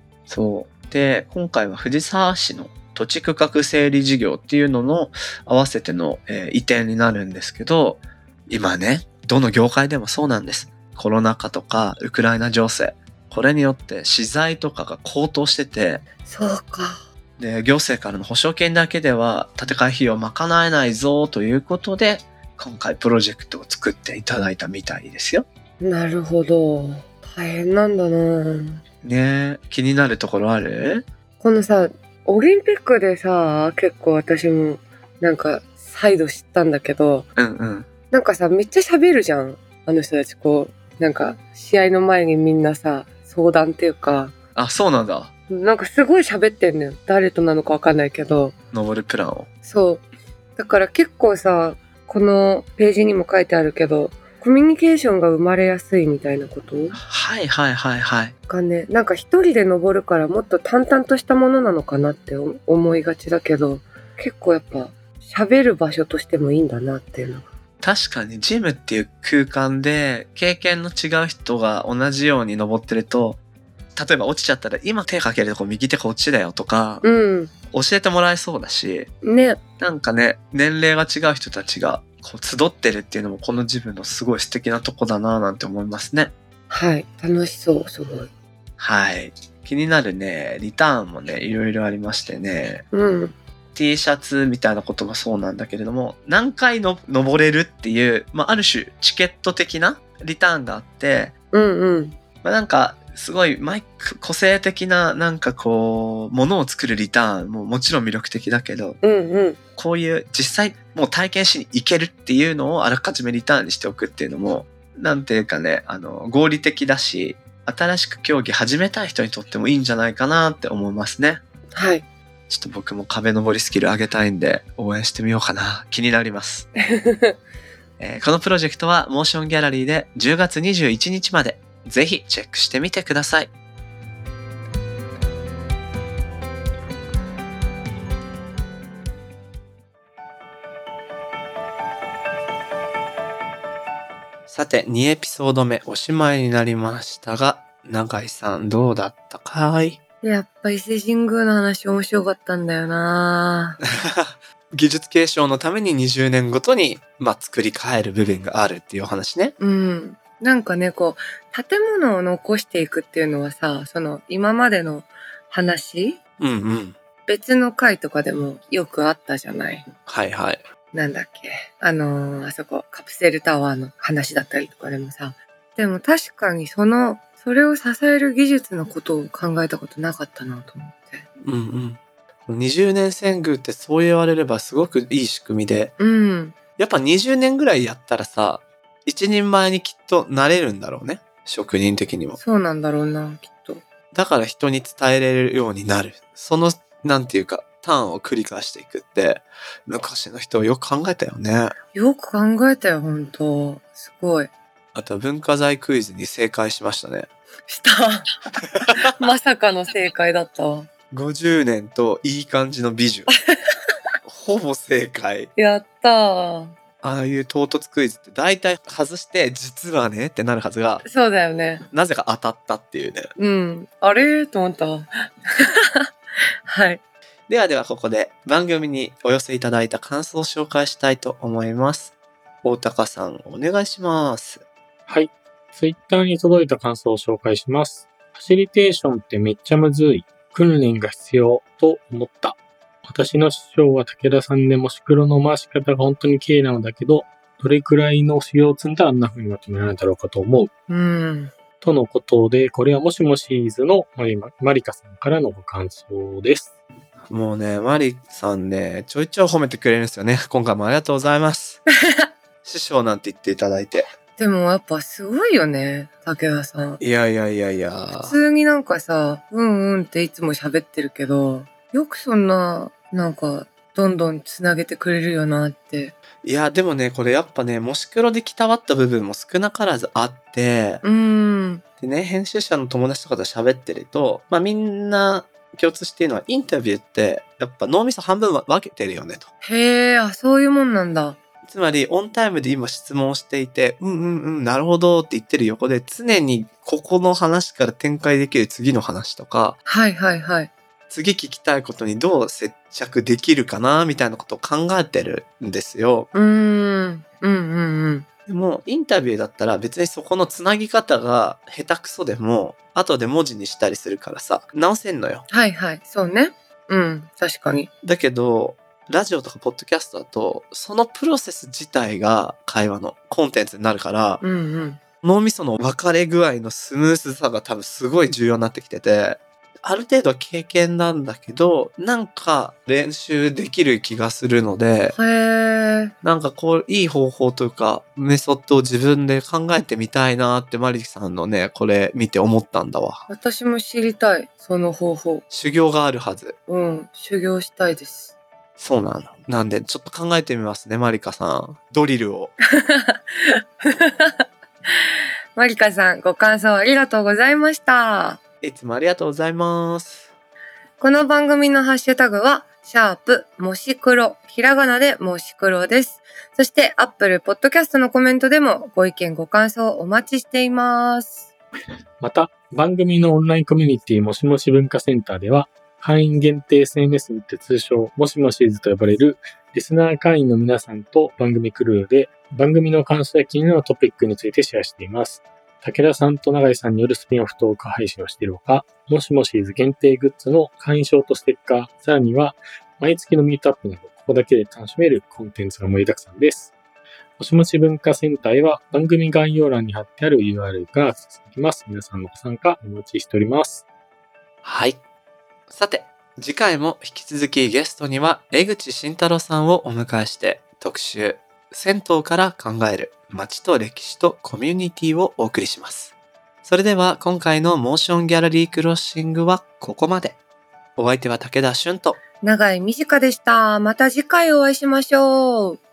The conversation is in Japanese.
そう。で、今回は藤沢市の土地区画整理事業っていうのの合わせての、えー移転になるんですけど、今ね、どの業界でもそうなんです。コロナ禍とかウクライナ情勢。これによって資材とかが高騰してて、そうか。で行政からの保証金だけでは建て替え費用を賄えないぞということで今回プロジェクトを作っていただいたみたいですよ。なるほど。大変なんだな。ねえ気になるところあるこのさ、オリンピックでさ、結構私もなんか再度知ったんだけど、うんうん。なんかさ、めっちゃ喋るじゃん。あの人たちこう、なんか試合の前にみんなさ、相談っていうか、あそうなんだ。なんかすごい喋ってんのよ。誰となのかわかんないけど。登るプランを。そう。だから結構さ、このページにも書いてあるけど、コミュニケーションが生まれやすいみたいなことはいはいはいはい。がね、なんか一人で登るからもっと淡々としたものなのかなって思いがちだけど、結構やっぱ喋る場所としてもいいんだなっていうのが。確かにジムっていう空間で経験の違う人が同じように登ってると例えば落ちちゃったら今手かけるとこ右手こっちだよとか教うえてもらえそうだしん。ね。なんかね、年齢が違う人たちが、こう、集ってるっていうのも、この自分のすごい素敵なとこだななんて思いますね。はい。楽しそう、すごい。はい。気になるね、リターンもね、いろいろありましてね、うん。 T シャツみたいなこともそうなんだけれども、何回の登れるっていう、まあ、ある種、チケット的なリターンがあって、うんうん。まあ、なんか、すごい、毎個性的な、なんかこう、ものを作るリターンももちろん魅力的だけど、うんうん。こういう実際もう体験しに行けるっていうのをあらかじめリターンにしておくっていうのもなんていうかね、あの、合理的だし、新しく競技始めたい人にとってもいいんじゃないかなって思いますね。はい。ちょっと僕も壁登りスキル上げたいんで、応援してみようかな。気になります。えーこのプロジェクトはモーションギャラリーで10月21日までぜひチェックしてみてくださいさて2エピソード目おしまいになりましたが永井さんどうだったかい やっぱ伊勢神宮の話面白かったんだよな技術継承のために20年ごとに、まあ、作り変える部分があるっていうお話ね。うん。なんかね、こう、建物を残していくっていうのはさ、その、今までの話うんうん。別の回とかでもよくあったじゃないはいはい。なんだっけあのーあそこ、カプセルタワーの話だったりとかでもさ。でも確かにその、それを支える技術のことを考えたことなかったなと思って。うんうん。20年遷宮ってそう言われればすごくいい仕組みで、うん。やっぱ20年ぐらいやったらさ、一人前にきっとなれるんだろうね。職人的にも。そうなんだろうな、きっと。だから人に伝えれるようになる。その、なんていうか、ターンを繰り返していくって、昔の人よく考えたよね。よく考えたよ、本当すごい。あと文化財クイズに正解しましたね。した。まさかの正解だったわ。 50年といい感じの美女。ほぼ正解。やったー。ああいう唐突クイズって大体外して、実はねってなるはずが、そうだよね。なぜか当たったっていうね。うん。あれと思った わ。はい。ではではここで番組にお寄せいただいた感想を紹介したいと思います。大高さん、お願いします。はい。ツイッターに届いた感想を紹介します。ファシリテーションってめっちゃむずい。訓練が必要と思った。私の師匠は武田さんでもシクロの回し方が本当に綺麗なのだけど、どれくらいの修行を積んであんな風にまとめられたろうかと思う。うん。とのことで、これはもしもシーズのマリママリカさんからのご感想です。もうね、マリさんね、ちょいちょい褒めてくれるんですよね。今回もありがとうござい ます。師匠なんて言っていただいて。でもやっぱすごいよね、武田さん。いやいやいやいや普。通になんかさ、うんうんっていつも喋ってるけど、よくそんな、なんか、どんどんつなげてくれるよなって。いや、でもね、これやっぱね、もし黒できたわった部分も少なからずあって、うん。でね、編集者の友達とかと喋ってると、まあみんな共通しているのはインタビューって、やっぱ脳みそ半分は分けてるよねと。へえ、あ、そういうもんなんだ。つまり、オンタイムで今質問をしていて、うんうんうん、なるほどって言ってる横で、常にここの話から展開できる次の話とか、はいはいはい。次聞きたいことにどう接着できるかな、みたいなことを考えてるんですよ。うーん。うんうんうん。でも、インタビューだったら別にそこのつなぎ方が下手くそでも、後で文字にしたりするからさ、直せんのよ。はいはい。そうね。うん。確かに。だけど、ラジオとかポッドキャストだと、そのプロセス自体が会話のコンテンツになるから、うんうん。脳みその分かれ具合のスムースさが多分すごい重要になってきてて、ある程度は経験なんだけど、なんか練習できる気がするので、へえ。なんかこう、いい方法というか、メソッドを自分で考えてみたいなってマリさんのね、これ見て思ったんだわ。私も知りたい。その方法。修行があるはず。うん。修行したいです。そうなの。なんで、ちょっと考えてみますね、マリカさん。ドリルを。マリカさん、ご感想ありがとうございました。いつもありがとうございます。この番組のハッシュタグは、シャープ、もし黒、ひらがなでもし黒です。そして、アップルポッドキャストのコメントでもご意見ご感想お待ちしています。また、番組のオンラインコミュニティもしもし文化センターでは、会員限定 SNS にて通称、もしもしーずと呼ばれる、リスナー会員の皆さんと番組クルーで、番組の感想や気になるトピックについてシェアしています。武田さんと永井さんによるスピンオフトーク配信をしているほか、もしもしーず限定グッズの会員証とステッカー、さらには、毎月のミートアップなど、ここだけで楽しめるコンテンツが盛りだくさんです。もしもし文化センターへは番組概要欄に貼ってある URL からアクセスできます。皆さんのご参加お待ちしております。はい。さて、次回も引き続きゲストには江口慎太郎さんをお迎えして特集、銭湯から考える街と歴史とコミュニティをお送りします。それでは今回のモーションギャラリークロッシングはここまで。お相手は武田俊と。長井美佳でした。また次回お会いしましょう。